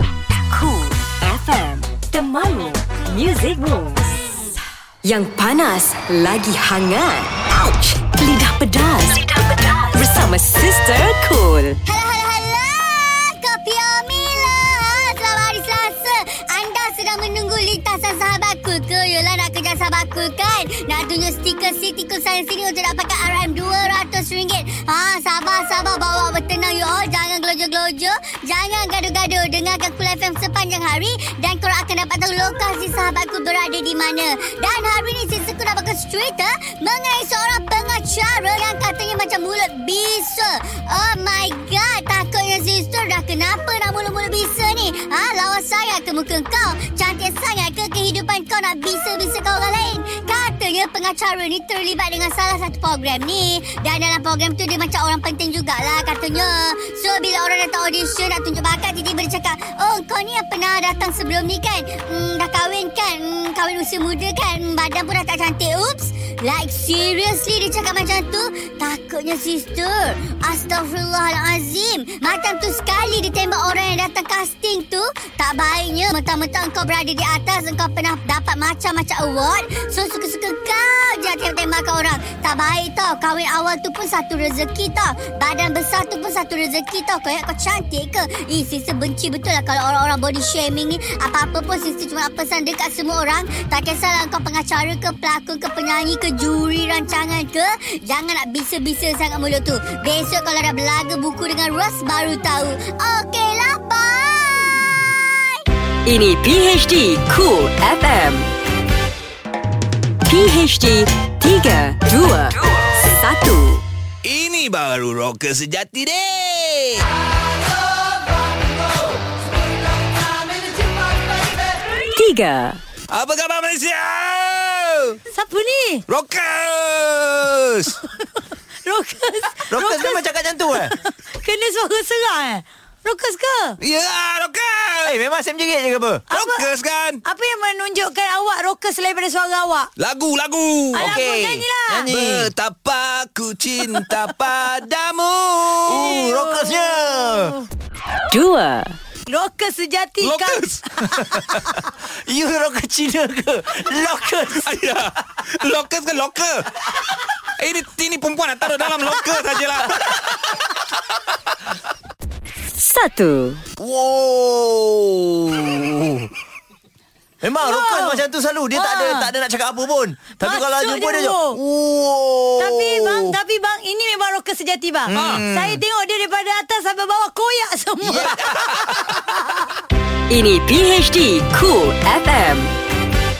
Cool FM Temanmu Music Moves Yang panas Lagi hangat Ouch Lidah pedas Lidah pedas Bersama Sister Cool Halo, halo, halo. Kopi Omila. Selamat hari Selasa. Eh, Anda sedang menunggu lintasan sahabat cool ke? Yolah nak kejar sahabat cool kan? Nak tunjuk stiker City Cool sana sini untuk dapatkan RM200. Ha, sabar, sabar. Bawa bertenang you all. Jangan gelojo-gelojo. Jangan gaduh-gaduh. Dengarkan Cool FM sepanjang hari. Dan korang akan dapat tahu lokasi sahabat cool berada di mana. Dan hari ini Sisi Cool dapatkan cerita mengenai seorang pengacara yang katanya macam mulut bisul. Oh my god, takutnya sister dah kenapa nak mulut-mulut bisul ni? Ha, lawa sangat ke muka kau? Cantik sangat ke kehidupan kau nak bisul-bisul kau orang lain? Kan? Katanya pengacara ni terlibat dengan salah satu program ni. Dan dalam program tu dia macam orang penting jugalah katanya. So, bila orang datang audition nak tunjuk bakat, tiba-tiba dia cakap, Oh, kau ni yang pernah datang sebelum ni kan? Hmm, dah kahwin kan? Hmm, kahwin usia muda kan? Hmm, badan pun dah tak cantik. Oops. Like seriously dia cakap macam tu Takutnya sister Astaghfirullahalazim Macam tu sekali dia tembak orang yang datang casting tu Tak baiknya Mentang-mentang kau berada di atas Engkau pernah dapat macam-macam award So suka-suka kau je tembak-tembakkan orang Tak baik tau Kahwin awal tu pun satu rezeki tau Badan besar tu pun satu rezeki tau Kau ingat kau cantik ke? Ih sister benci betul lah Kalau orang-orang body shaming ni Apa-apa pun sister cuma nak pesan dekat semua orang Tak kisahlah kau pengacara ke Pelakon ke penyanyi ke Juri rancangan ke Jangan nak bisa-bisa sangat mulut tu Besok kalau dah belaga buku dengan Ros Baru tahu Okeylah bye Ini PHD Cool FM. PHD 3, 2, 1. Ini baru rocker sejati deh. Tiga, Apa khabar Malaysia? Siapa ni? Rockers! Rokas. Rokas memang cakap macam tu eh? Kena suara serang eh? Rokas ke? Ya, yeah, rockers! Eh, memang Sam jerit je ke apa? Rockers kan? Apa yang menunjukkan awak rokas selain daripada suara awak? Lagu, lagu! Alah, okey. okay. Ah, nyanyilah. Nyanyi. Betapa ku cinta padamu. Uh, Eh, rokasnya. dua, Rokas sejati. Kak- Lokus. You rokas Cina ke? Lokus. Ayah. Lokus ke loker? Eh, ini, ini perempuan nak taruh dalam loker sajalah. satu. Wow. Memang wow. rokas macam tu selalu. Dia tak ada Ah. tak ada nak cakap apa pun. Tapi Masuk kalau jumpa je dia je. mulut. Wow. Tapi bang, tapi bang, ini memang rokas sejati bang. Hmm. Saya tengok dia daripada atas sampai bawah koyak semua. Yeah. Ini PHD Cool FM.